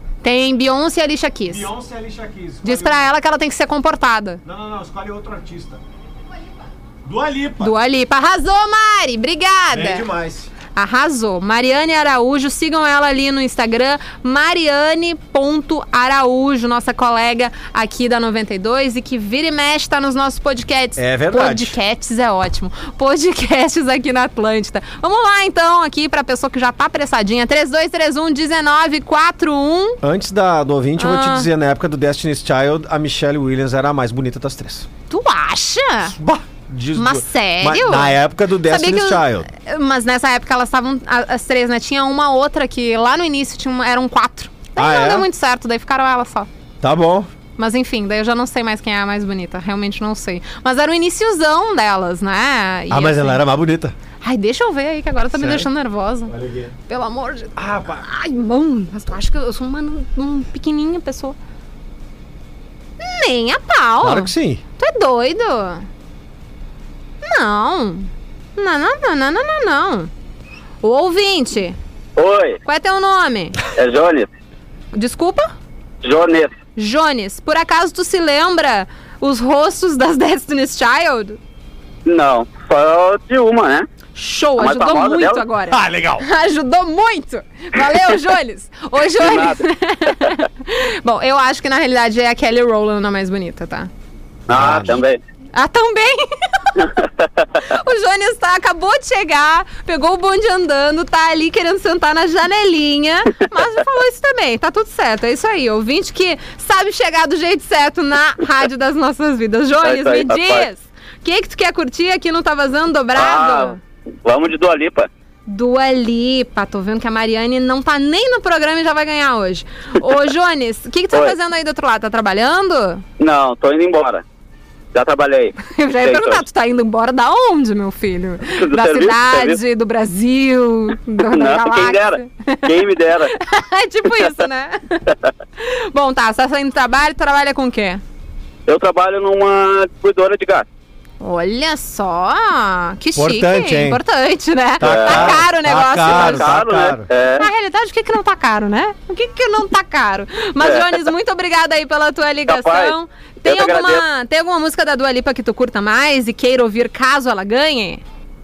Tem Beyoncé e Alicia Keys. Beyoncé e Alicia Keys. um. Diz pra ela que ela tem que ser comportada. Não, não, não. Escolhe outro artista. Dua Lipa. Dua É. Lipa. Arrasou, Mari! Obrigada! Bem demais. Arrasou. Mariane Araújo, sigam ela ali no Instagram, mariane.araújo, nossa colega aqui da 92 e que vira e mexe tá nos nossos podcasts. É verdade. Podcasts é ótimo. Podcasts aqui na Atlântida. Vamos lá então aqui pra pessoa que já tá apressadinha, 32311941. Antes da, do ouvinte, eu vou Ah. te dizer, na época do Destiny's Child, a Michelle Williams era a mais bonita das três. Tu acha? Bah! Diz Mas du- sério? Ma- na época do Sabia Destiny's que eu- Child. Mas nessa época elas estavam a- as três, né? Tinha uma outra que lá no início tinha uma- eram quatro. Daí Ah, não é? deu muito certo, daí ficaram elas só. Tá bom. Mas enfim, daí eu já não sei mais quem é a mais bonita, realmente não sei. Mas era o iniciozão delas, né? E ah, mas assim- ela era mais bonita. Ai, deixa eu ver aí, que agora tá me Sério? deixando nervosa. Pelo amor de Ah, pá. Ai, mão, mas tu acha que eu sou uma, uma pequenininha pessoa? Nem a pau. Claro que sim. Tu é doido? Não. Não, não, não, não, não, não, não. Ô, ouvinte, Oi, qual é teu nome? é Jones. Desculpa? Jones. Jones, por acaso tu se lembra os rostos das Destiny's Child? Não, só de uma, né? Show, A mais ajudou famosa muito dela? agora. Ah, legal. Ajudou muito! Valeu, Jones! Ô, Jones! nada. Bom, eu acho que na realidade é a Kelly Rowland a mais bonita, tá? Ah, Ah, também. Ah, também! o Jones tá, acabou de chegar, pegou o bonde andando, tá ali querendo sentar na janelinha, mas já falou isso também, tá tudo certo, é isso aí. Ouvinte que sabe chegar do jeito certo na rádio das nossas vidas. Jones, isso Tá, aí, me rapaz. diz! O que, que tu quer curtir aqui no Tá Vazando Dobrado? Ah, vamos de Dua Lipa. Dua Lipa, tô vendo que a Mariane não tá nem no programa e já vai ganhar hoje. Ô, Jones, o que, que tu tá Oi. fazendo aí do outro lado? Tá trabalhando? Não, tô indo embora. Já trabalhei. Eu já ia Sei, perguntar, tô- tu tá indo embora da onde, meu filho? Do da serviço, cidade, serviço. do Brasil, do, da Não, quem dera. galáxia. Quem me dera. é tipo isso, né? Bom, tá, você tá saindo do trabalho, trabalha com o quê? Eu trabalho numa distribuidora de gás. Olha só, que Importante, chique, hein? importante, né? Tá, caro, caro o tá negócio. mas- caro. Tá caro. né? É. Na realidade, o que, que não tá caro, né? O que, que não tá caro? Mas, Jones, muito obrigada aí pela tua ligação. Capaz. Tem É. Eu que alguma, agradeço. tem alguma música da Dua Lipa que tu curta mais e queira ouvir caso ela ganhe?